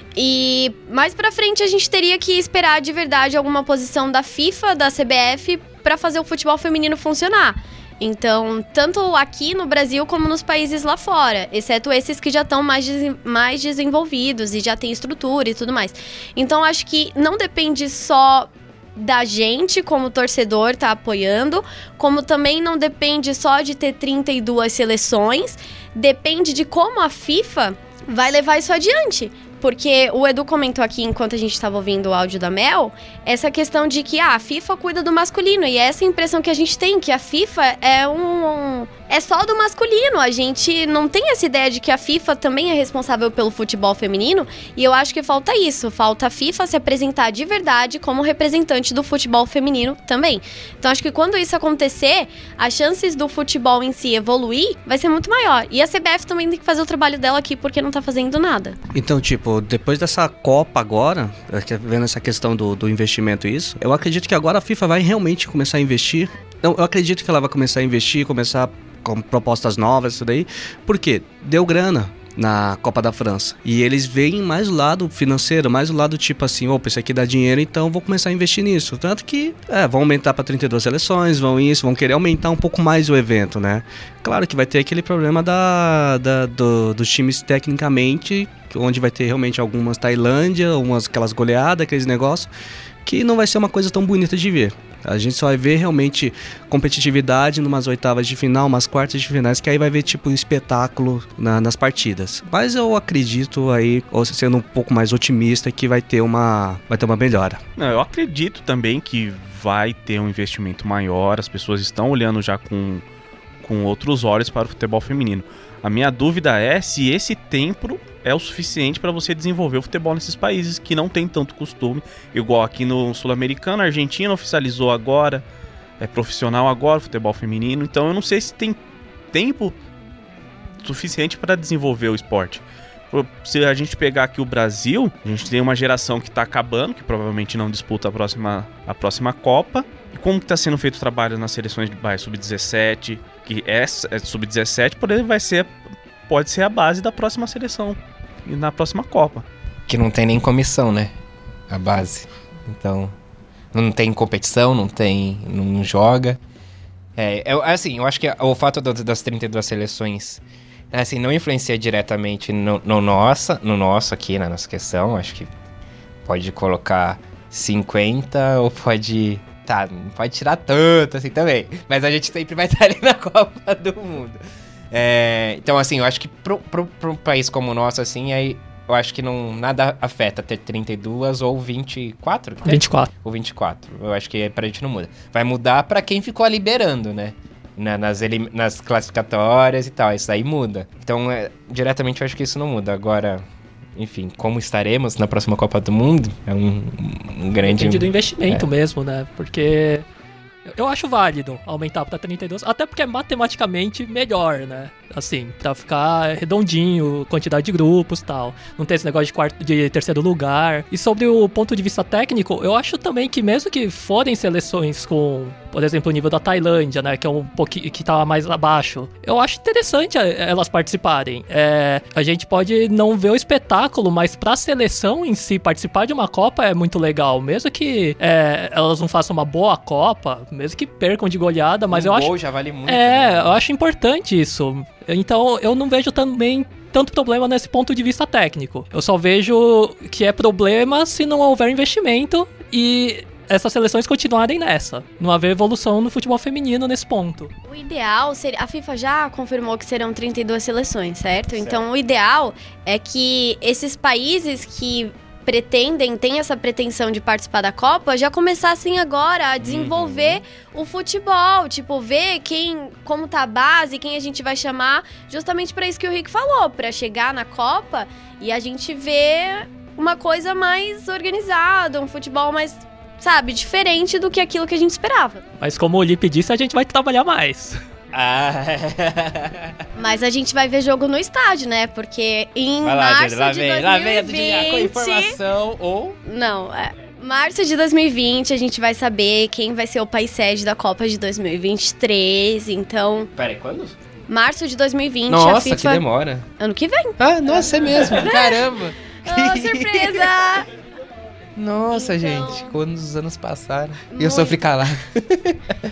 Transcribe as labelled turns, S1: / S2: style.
S1: E mais pra frente a gente teria que esperar de verdade alguma posição da FIFA, da CBF, pra fazer o futebol feminino funcionar. Então, tanto aqui no Brasil como nos países lá fora, exceto esses que já estão mais, desen- mais desenvolvidos e já tem estrutura e tudo mais. Então, acho que não depende só da gente como torcedor tá apoiando, como também não depende só de ter 32 seleções, depende de como a FIFA vai levar isso adiante. Porque o Edu comentou aqui, enquanto a gente estava ouvindo o áudio da Mel, essa questão de que ah, a FIFA cuida do masculino. E é essa impressão que a gente tem, que a FIFA é um. É só do masculino. A gente não tem essa ideia de que a FIFA também é responsável pelo futebol feminino. E eu acho que falta isso. Falta a FIFA se apresentar de verdade como representante do futebol feminino também. Então acho que quando isso acontecer, as chances do futebol em si evoluir vai ser muito maior. E a CBF também tem que fazer o trabalho dela aqui porque não tá fazendo nada.
S2: Então, tipo, depois dessa Copa agora, é que- vendo essa questão do, do investimento e isso, eu acredito que agora a FIFA vai realmente começar a investir. Não, eu acredito que ela vai começar a investir, começar com propostas novas, isso daí. Por quê? Deu grana. Na Copa da França. E eles veem mais o lado financeiro, mais o lado tipo assim, opa, isso aqui dá dinheiro, então vou começar a investir nisso. Tanto que, é, vão aumentar para 32 seleções, vão isso, vão querer aumentar um pouco mais o evento, né? Claro que vai ter aquele problema da, da do, dos times tecnicamente, onde vai ter realmente algumas Tailândia, umas aquelas goleadas, aqueles negócios, que não vai ser uma coisa tão bonita de ver. A gente só vai ver realmente competitividade numas oitavas de final, umas quartas de finais, que aí vai ver tipo um espetáculo na, nas partidas. Mas eu acredito aí, ou sendo um pouco mais otimista, que vai ter uma, vai ter uma melhora.
S3: Não, eu acredito também que vai ter um investimento maior, as pessoas estão olhando já com, com outros olhos para o futebol feminino. A minha dúvida é se esse tempo é o suficiente para você desenvolver o futebol nesses países que não tem tanto costume, igual aqui no Sul-Americano, a Argentina oficializou agora, é profissional agora futebol feminino, então eu não sei se tem tempo suficiente para desenvolver o esporte. Se a gente pegar aqui o Brasil, a gente tem uma geração que está acabando, que provavelmente não disputa a próxima, a próxima Copa. E como está sendo feito o trabalho nas seleções de sub-17, que é, é sub-17, porém vai ser pode ser a base da próxima seleção e na próxima Copa.
S4: Que não tem nem comissão, né? A base. Então, não tem competição, não tem, não joga. É, é assim, eu acho que o fato das 32 seleções assim, não influencia diretamente no, no, nossa, no nosso aqui, na nossa questão. Acho que pode colocar 50 ou pode. Tá, não pode tirar tanto assim também. Mas a gente sempre vai estar ali na Copa do Mundo. É, então, assim, eu acho que pro, pro, pro país como o nosso, assim, aí eu acho que não nada afeta ter 32 ou 24.
S5: 24.
S4: Ou 24. Eu acho que pra gente não muda. Vai mudar para quem ficou liberando, né? Na, nas, nas classificatórias e tal. Isso aí muda. Então, é, diretamente eu acho que isso não muda. Agora, enfim, como estaremos na próxima Copa do Mundo é um, um grande.
S5: Depende do investimento é. mesmo, né? Porque eu acho válido aumentar para 32, até porque é matematicamente melhor, né? Assim, pra ficar redondinho, quantidade de grupos tal. Não ter esse negócio de, quarto, de terceiro lugar. E sobre o ponto de vista técnico, eu acho também que mesmo que forem seleções com, por exemplo, o nível da Tailândia, né? Que é um pouquinho que tá mais abaixo. Eu acho interessante é, elas participarem. É, a gente pode não ver o espetáculo, mas pra seleção em si participar de uma Copa é muito legal. Mesmo que é, elas não façam uma boa Copa, mesmo que percam de goleada, mas
S4: um
S5: eu acho.
S4: já vale muito.
S5: É, né? eu acho importante isso. Então eu não vejo também tanto problema nesse ponto de vista técnico. Eu só vejo que é problema se não houver investimento e essas seleções continuarem nessa. Não haver evolução no futebol feminino nesse ponto.
S1: O ideal seria. A FIFA já confirmou que serão 32 seleções, certo? certo. Então o ideal é que esses países que pretendem, têm essa pretensão de participar da Copa, já começassem agora a desenvolver uhum. o futebol, tipo, ver quem, como tá a base, quem a gente vai chamar, justamente para isso que o Rick falou, para chegar na Copa e a gente ver uma coisa mais organizada, um futebol mais sabe, diferente do que aquilo que a gente esperava.
S5: Mas como o Lipe disse, a gente vai trabalhar mais.
S4: Ah.
S1: Mas a gente vai ver jogo no estádio, né? Porque em
S4: vai
S1: lá, março
S4: lá
S1: de
S4: vem,
S1: 2020...
S4: Lá vem, com informação ou...
S1: Não, é... Março de 2020 a gente vai saber quem vai ser o país sede da Copa de 2023, então...
S4: Peraí, quando?
S1: Março de 2020
S4: Nossa,
S1: FIFA...
S4: que demora.
S1: Ano que vem.
S4: Ah, nossa, é mesmo. Caramba.
S1: Oh, surpresa!
S4: Nossa, então... gente, quando os anos passaram. E eu sofri calado.